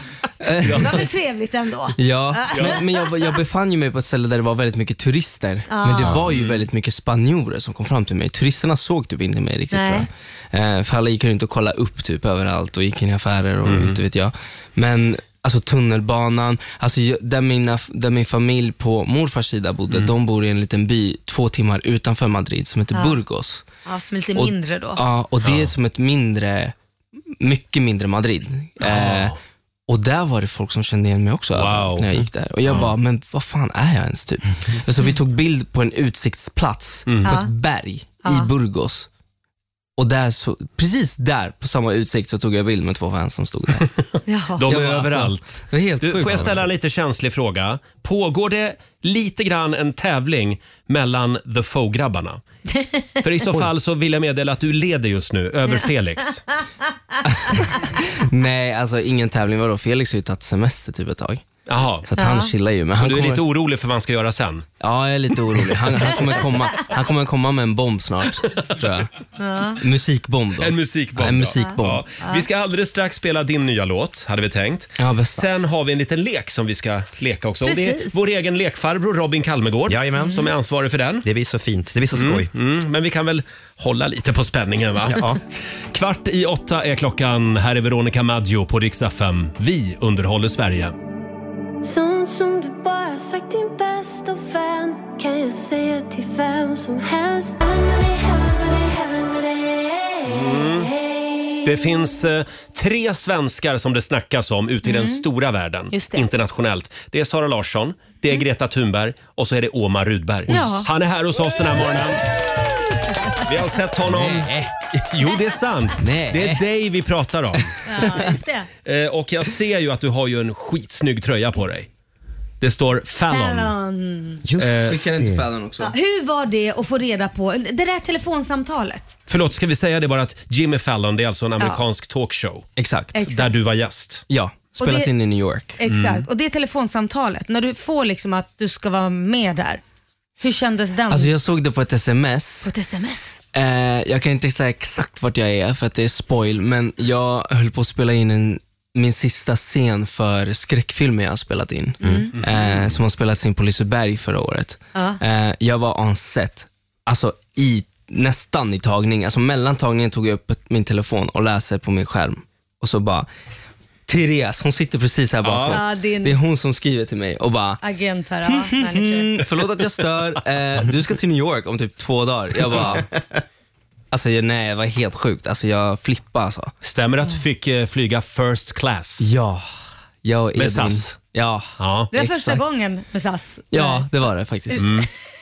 Det var väl trevligt ändå? Ja, Ja. men, men jag, var- jag befann ju mig på ett ställe där det var väldigt mycket turister. Ah. Men det var ju väldigt mycket spanjorer som kom fram till mig. Turisterna såg typ inte mig riktigt Nej. tror jag. Eh, för alla gick runt och kollade upp typ överallt och gick in i affärer och inte vet jag. Men alltså tunnelbanan, alltså, jag- där, mina, där min familj på morfars sida bodde, de bor i en liten by två timmar utanför Madrid som heter Ja. Burgos. Ja, som är lite Och- mindre då. Ja, och det är som ett mindre, mycket mindre Madrid. Eh, och där var det folk som kände igen mig också överallt när jag Mm. gick där. Och jag bara, men vad fan är jag ens typ? Så vi tog bild på en utsiktsplats Mm. på Ja. ett berg Ja. i Burgos. Och där så, precis där, på samma utsikt, så tog jag bild med två fans som stod där. Jaha. Jag De är bara, alltså, överallt. det är helt du, sjukt. får jag ställa en lite känslig fråga? Pågår det lite grann en tävling mellan The Foe-grabbarna? För i så fall så vill jag meddela att du leder just nu över Felix. Nej, alltså ingen tävling. Vadå? Felix har ju tagit semester typ ett tag. Jaha. Så att han Ja. chillar ju. Men Så han du är kommer... lite orolig för vad han ska göra sen? Ja, jag är lite orolig. Han, han, kommer, komma, han kommer komma med en bomb snart, tror jag. Ja. Musikbomb då. En musikbomb. Ja, en ja. musikbomb. Ja. Vi ska alldeles strax spela din nya låt, hade vi tänkt. Sen har vi en liten lek som vi ska leka också. Och det är Precis. vår egen lekfarbror Robin Kalmegård som är ansvarig för den. Det blir så fint. Det blir så skoj. Mm, mm, men vi kan väl hålla lite på spänningen va? Kvart i åtta är klockan. Här är Veronica Maggio på Rix FM. Vi underhåller Sverige. Sånt som du bara sagt din bästa vän kan jag säga till vem som helst. Vem är det, vem är det, vem är det? Det finns eh, tre svenskar som det snackas om ute i den stora världen, Just det. internationellt. Det är Sara Larsson, det är Greta Thunberg och så är det Omar Rudberg. Ja. Han är här hos oss den här morgonen. Vi har sett honom... Jo, det är sant. Det är dig vi pratar om. Ja, just det. Eh, Och jag ser ju att du har ju en skitsnygg tröja på dig. Det står Fallon. Fallon. Eh, Skickar den till Fallon också? Ja, hur var det att få reda på det där telefonsamtalet? Förlåt, ska vi säga det bara att Jimmy Fallon, det är alltså en Ja. amerikansk talkshow. Exakt. Exakt. Där du var gäst. Ja, spelas det- in i New York. Exakt, och det telefonsamtalet, när du får liksom att du ska vara med där. Hur kändes den? Alltså jag såg det på ett sms. På ett sms? Eh, jag kan inte säga exakt vart jag är för att det är spoil, men jag höll på att spela in en, min sista scen för skräckfilmen jag har spelat in. Mm. Eh, som har spelats in på Liseberg förra året. Ja. Eh, jag var on set, alltså i, nästan i tagning. Alltså mellan tagningen tog jag upp min telefon och läser på min skärm. Och så bara, Therese, hon sitter precis här bakom. Ja, det det, är är en- hon som skriver till mig och bara, Agent här, ja. Nej, ni kör. Mm, förlåt att jag stör. Eh, du ska till New York om typ två dagar. Jag bara, alltså jag, nej, det var helt sjukt. Alltså jag flippade alltså. Stämmer det att du fick eh, flyga first class? Ja, jag och Med Edvin. SAS? Ja. ja. Det var första gången med SAS. Ja, det var det faktiskt. Mm.